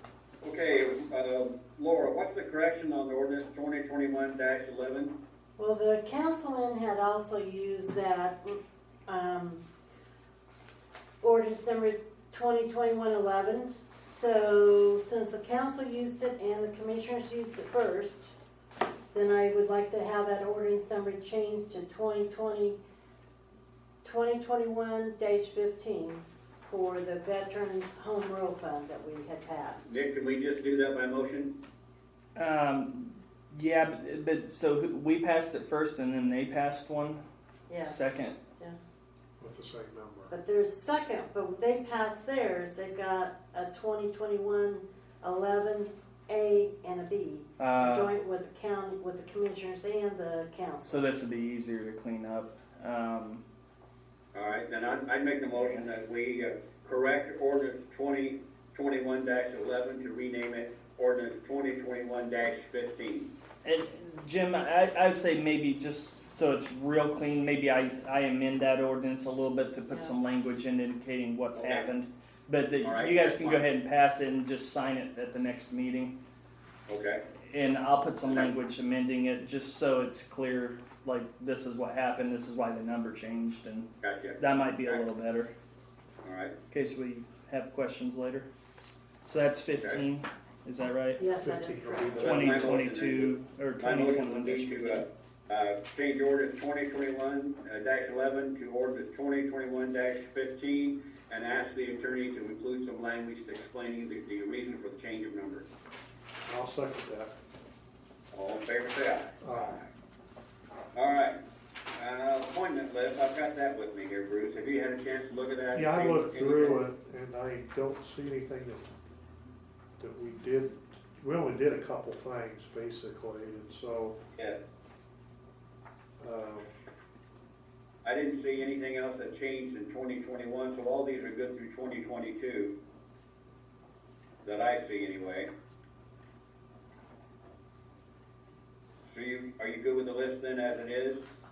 Okay, uh, Laura, what's the correction on the ordinance twenty twenty-one eleven? Well, the councilman had also used that, um, ordinance number twenty twenty-one eleven. So since the council used it and the commissioners used it first, then I would like to have that ordinance number changed to 2020 2021 fifteen for the Veterans Home Rule Fund that we had passed. Nick, can we just do that by motion? um, yeah, but, but so who- we passed it first, and then they passed one Yes, second. yes. With the same number. But their second, but they passed theirs, they've got a 2021 11 A and a B, Uh, joint with the county, with the commissioners and the council. so this would be easier to clean up. Um, All right, then I'd, I'd make the motion that we uh, correct ordinance twenty twenty-one eleven to rename it ordinance twenty twenty-one fifteen. And Jim, I, I'd say maybe just so it's real clean, maybe I, I amend that ordinance a little bit to put Yeah. some language in indicating what's Okay. happened. But that All right, you guys that's can go fine. ahead and pass it and just sign it at the next meeting. Okay, And I'll put some Okay. language amending it just so it's clear, like, this is what happened, this is why the number changed, and gotcha. that might be a Okay. little better All right, in case we have questions later. So that's 15, is that right? Yes, that is 15 will be correct. the- That's my motion. 2022 or my 2021. motion would be to, uh, uh, change ordinance twenty twenty-one uh, eleven to ordinance twenty twenty-one fifteen and ask the attorney to include some language explaining the, the reason for the change of number. I'll second that. All in favor, say aye. Aye. All right, uh, appointment list, I've got that with me here, Bruce, have you had a chance to look at that? Yeah, I Change looked through anything? it and I don't see anything that, that we did, we only did a couple things basically, and so, Yes, um, I didn't see anything else that changed in twenty twenty-one, so all these are good through twenty twenty-two. That I see anyway. So you, are you good with the list then as it is?